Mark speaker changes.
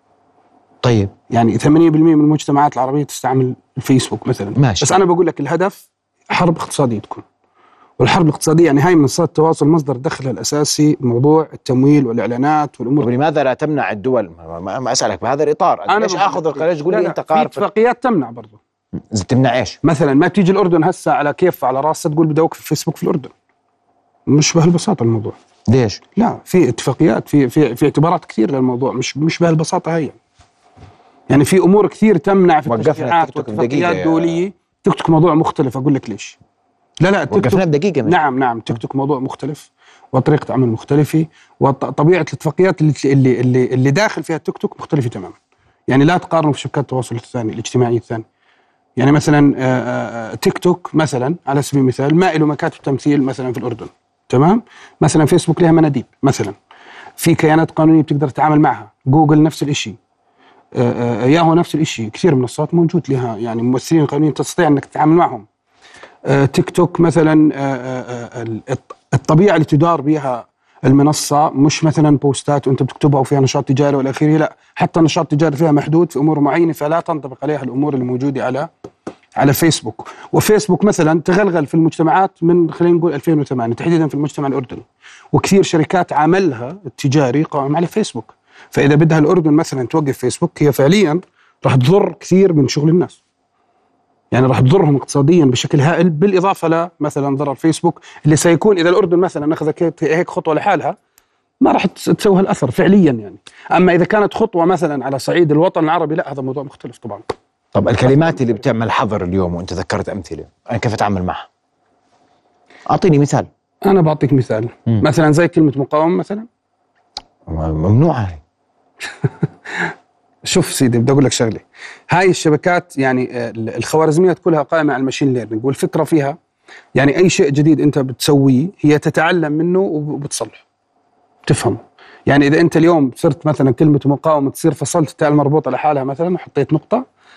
Speaker 1: طيب
Speaker 2: يعني 80% من المجتمعات العربية تستعمل الفيسبوك مثلا.
Speaker 1: ماشي.
Speaker 2: بس أنا بقول لك الهدف حرب اقتصادية تكون. والحرب الاقتصادية يعني هاي منصات التواصل مصدر دخلها الأساسي موضوع التمويل والإعلانات
Speaker 1: والأمور. لماذا لا تمنع الدول؟ ما, ما, أسألك بهذا الإطار. أنا ليش
Speaker 2: آخذ
Speaker 1: القرار؟ تقول لي أنت
Speaker 2: في
Speaker 1: قارب
Speaker 2: اتفاقيات تمنع برضه
Speaker 1: تمنع إيش؟
Speaker 2: مثلا ما تيجي الأردن هسه على كيف على راسها تقول بدي اوقف فيسبوك في الأردن؟ مش بهالبساطة الموضوع.
Speaker 1: ليش؟
Speaker 2: لا في اتفاقيات في في في اعتبارات كثير للموضوع مش مش بهالبساطة هي يعني في أمور كثير تمنع في التشريعات
Speaker 1: التيك توك
Speaker 2: واتفاقيات
Speaker 1: بدقيقة يا-
Speaker 2: دولية. تيك توك موضوع مختلف أقول لك ليش. لا لا
Speaker 1: وقفنا
Speaker 2: توك
Speaker 1: بدقيقة من
Speaker 2: نعم نعم تيك توك موضوع مختلف وطريقة عمل مختلفة وطبيعه الاتفاقيات اللي اللي اللي, اللي داخل فيها التيك توك مختلفة تماما. يعني لا تقارنوا في شبكات التواصل الثانية الاجتماعيه الثانية يعني مثلا آه، آه، تيك توك مثلا على سبيل المثال ما له مكاتب تمثيل مثلا في الأردن. تمام؟ مثلا فيسبوك لها مناديب مثلا. في كيانات قانونية بتقدر تتعامل معها. جوجل نفس الشيء آه، آه، ياهو نفس الشيء كثير منصات موجود لها يعني ممثلين قانونيين تستطيع إنك تتعامل معهم. آه، تيك توك مثلا آه، آه، آه، الط- الطبيعة اللي تدار بها المنصة مش مثلا بوستات وأنت بتكتبها وفيها نشاط تجاري والى اخره لا. حتى النشاط التجاري فيها محدود في أمور معينة فلا تنطبق عليها الأمور الموجوده على على فيسبوك. وفيسبوك مثلا تغلغل في المجتمعات من خلينا نقول 2008 تحديدا في المجتمع الأردني. وكثير شركات عملها التجاري قائم على فيسبوك. فإذا بدها الأردن مثلا توقف فيسبوك هي فعليا راح تضر كثير من شغل الناس. يعني راح تضرهم اقتصاديا بشكل هائل بالإضافة لمثلا ضرر فيسبوك اللي سيكون إذا الأردن مثلا أخذت هيك- خطوة لحالها ما راح تس- تسوي هالأثر فعليا يعني. أما إذا كانت خطوة مثلا على صعيد الوطن العربي لا هذا موضوع مختلف طبعا.
Speaker 1: طب الكلمات اللي بتعمل حظر اليوم وأنت ذكرت أمثلة أنا كيف اتعامل معها؟ أعطيني مثال.
Speaker 2: أنا بعطيك مثال.
Speaker 1: مم.
Speaker 2: مثلا زي كلمة مقاومة مثلا.
Speaker 1: ممنوعه هي
Speaker 2: شوف سيدي بدي أقول لك شغلة. هاي الشبكات يعني آه، الخوارزميات كلها قائمة على الماشين ليرنينج والفكرة فيها. يعني أي شيء جديد أنت بتسويه هي تتعلم منه وب- وبتصلحه تفهمه يعني إذا أنت اليوم صرت مثلا كلمة مقاومة تصير فصلت التاء المربوطه لحالها مثلا وحطيت نقطة